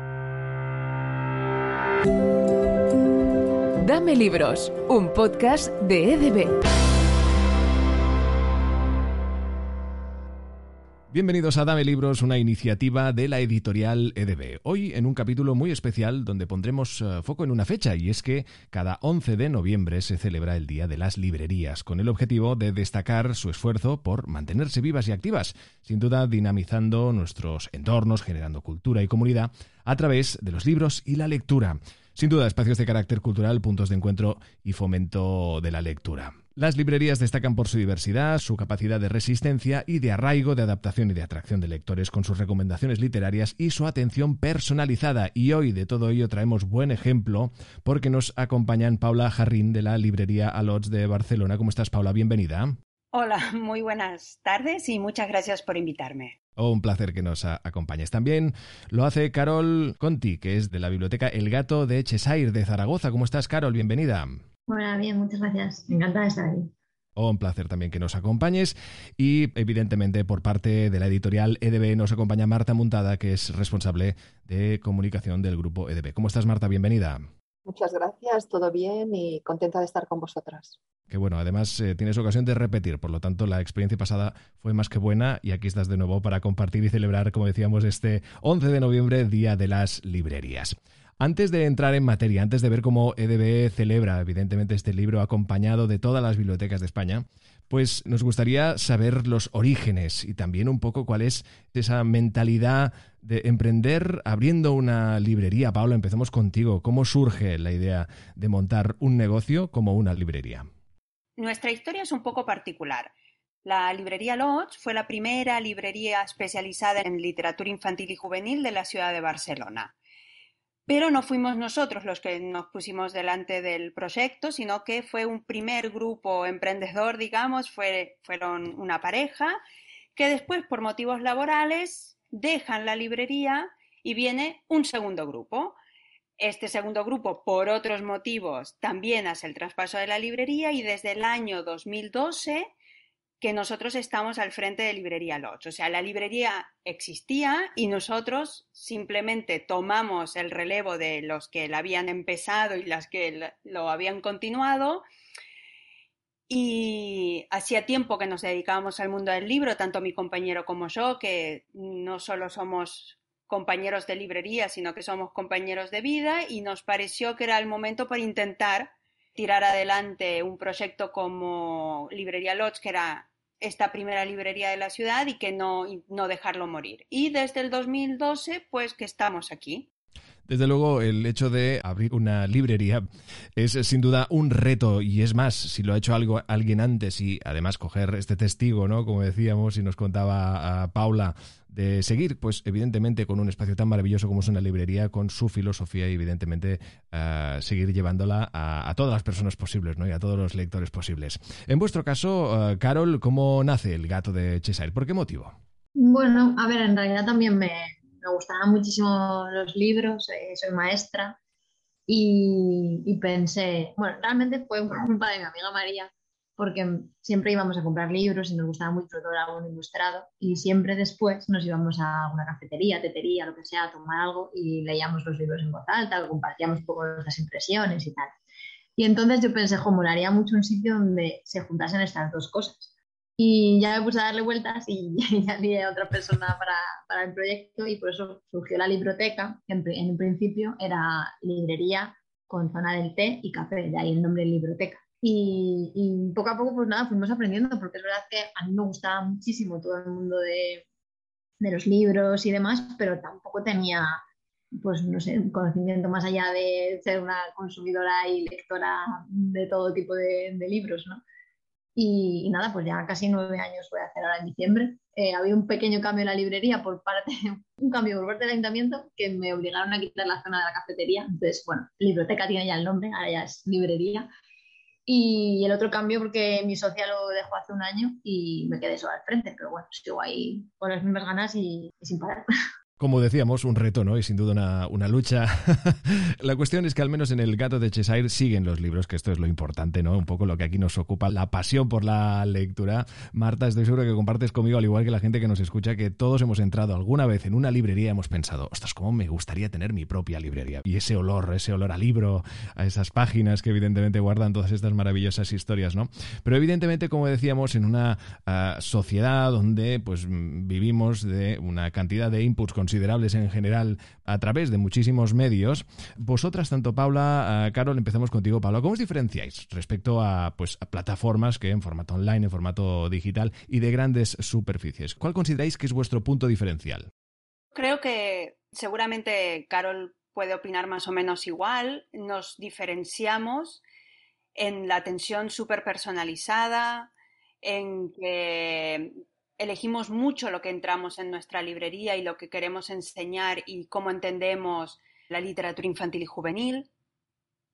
Dame Libros, un podcast de EDB. Bienvenidos a Dame Libros, una iniciativa de la editorial EDB. Hoy en un capítulo muy especial donde pondremos eh, foco en una fecha y es que cada 11 de noviembre se celebra el Día de las Librerías con el objetivo de destacar su esfuerzo por mantenerse vivas y activas, sin duda dinamizando nuestros entornos, generando cultura y comunidad a través de los libros y la lectura. Sin duda, espacios de carácter cultural, puntos de encuentro y fomento de la lectura. Las librerías destacan por su diversidad, su capacidad de resistencia y de arraigo, de adaptación y de atracción de lectores con sus recomendaciones literarias y su atención personalizada. Y hoy de todo ello traemos buen ejemplo porque nos acompañan Paula Jarrín de la librería Alots de Barcelona. ¿Cómo estás, Paula? Bienvenida. Hola, muy buenas tardes y muchas gracias por invitarme. Oh, un placer que nos acompañes. También lo hace Carol Conti, que es de la biblioteca El Gato de Cheshire de Zaragoza. ¿Cómo estás, Carol? Bienvenida. Hola, bien, muchas gracias. Encantada de estar aquí. Oh, un placer también que nos acompañes. Y evidentemente por parte de la editorial EDB nos acompaña Marta Muntada, que es responsable de comunicación del grupo EDB. ¿Cómo estás, Marta? Bienvenida. Muchas gracias, todo bien y contenta de estar con vosotras. Que bueno, además eh, tienes ocasión de repetir, por lo tanto la experiencia pasada fue más que buena y aquí estás de nuevo para compartir y celebrar, como decíamos, este 11 de noviembre, Día de las Librerías. Antes de entrar en materia, antes de ver cómo EDB celebra, evidentemente, este libro acompañado de todas las bibliotecas de España, pues nos gustaría saber los orígenes y también un poco cuál es esa mentalidad de emprender abriendo una librería. Pablo, empecemos contigo. ¿Cómo surge la idea de montar un negocio como una librería? Nuestra historia es un poco particular. La librería Lodge fue la primera librería especializada en literatura infantil y juvenil de la ciudad de Barcelona. Pero no fuimos nosotros los que nos pusimos delante del proyecto, sino que fue un primer grupo emprendedor, digamos, fueron una pareja que después, por motivos laborales, dejan la librería y viene un segundo grupo. Este segundo grupo, por otros motivos, también hace el traspaso de la librería y desde el año 2012 que nosotros estamos al frente de Librería Lodge. O sea, la librería existía y nosotros simplemente tomamos el relevo de los que la habían empezado y las que lo habían continuado. Y hacía tiempo que nos dedicábamos al mundo del libro, tanto mi compañero como yo, que no solo somos compañeros de librería, sino que somos compañeros de vida y nos pareció que era el momento para intentar tirar adelante un proyecto como Librería Lodge, que era esta primera librería de la ciudad y que no, no dejarlo morir. Y desde el 2012, pues que estamos aquí. Desde luego, el hecho de abrir una librería es sin duda un reto y es más, si lo ha hecho algo, alguien antes y además coger este testigo, ¿no? Como decíamos y nos contaba a Paula, de seguir, pues evidentemente con un espacio tan maravilloso como es una librería, con su filosofía y evidentemente eh, seguir llevándola a, todas las personas posibles, ¿no? Y a todos los lectores posibles. En vuestro caso, eh, Carol, ¿cómo nace el gato de Cheshire? ¿Por qué motivo? Bueno, a ver, en realidad también me, me gustaban muchísimo los libros, eh, soy maestra y, pensé, bueno, realmente fue culpa de mi amiga María, porque siempre íbamos a comprar libros y nos gustaba mucho todo algo ilustrado y siempre después nos íbamos a una cafetería, tetería, lo que sea, a tomar algo y leíamos los libros en voz alta, compartíamos un poco nuestras impresiones y tal. Y entonces yo pensé, jo, molaría mucho un sitio donde se juntasen estas dos cosas y ya me puse a darle vueltas y ya lié a otra persona para, para, el proyecto y por eso surgió la biblioteca, que en, en, principio era librería con zona del té y café, de ahí el nombre de biblioteca. Y, y, poco a poco, pues nada, fuimos aprendiendo, porque es verdad que a mí me gustaba muchísimo todo el mundo de, de los libros y demás, pero tampoco tenía, pues no sé, conocimiento más allá de ser una consumidora y lectora de todo tipo de, de libros, ¿no? Y, nada, pues ya casi nueve años voy a hacer ahora en diciembre. Eh, había un pequeño cambio en la librería por parte, un cambio por parte del ayuntamiento que me obligaron a quitar la zona de la cafetería. Entonces, bueno, biblioteca tiene ya el nombre, ahora ya es librería. Y el otro cambio porque mi socia lo dejó hace un año y me quedé sola al frente, pero bueno, sigo ahí con las mismas ganas y sin parar. Como decíamos, un reto, ¿no? Y sin duda una, lucha. la cuestión es que al menos en el gato de Cheshire siguen los libros, que esto es lo importante, ¿no? Un poco lo que aquí nos ocupa, la pasión por la lectura. Marta, estoy seguro que compartes conmigo, al igual que la gente que nos escucha, que todos hemos entrado alguna vez en una librería y hemos pensado, ostras, cómo me gustaría tener mi propia librería. Y ese olor, ese olor a libro, a esas páginas que evidentemente guardan todas estas maravillosas historias, ¿no? Pero evidentemente, como decíamos, en una ah, sociedad donde pues vivimos de una cantidad de inputs con considerables en general a través de muchísimos medios. Vosotras, tanto Paula, Carol, empezamos contigo, Paula. ¿Cómo os diferenciáis respecto a, pues, a plataformas que en formato online, en formato digital y de grandes superficies? ¿Cuál consideráis que es vuestro punto diferencial? Creo que seguramente Carol puede opinar más o menos igual. Nos diferenciamos en la atención súper personalizada, en que elegimos mucho lo que entramos en nuestra librería y lo que queremos enseñar y cómo entendemos la literatura infantil y juvenil.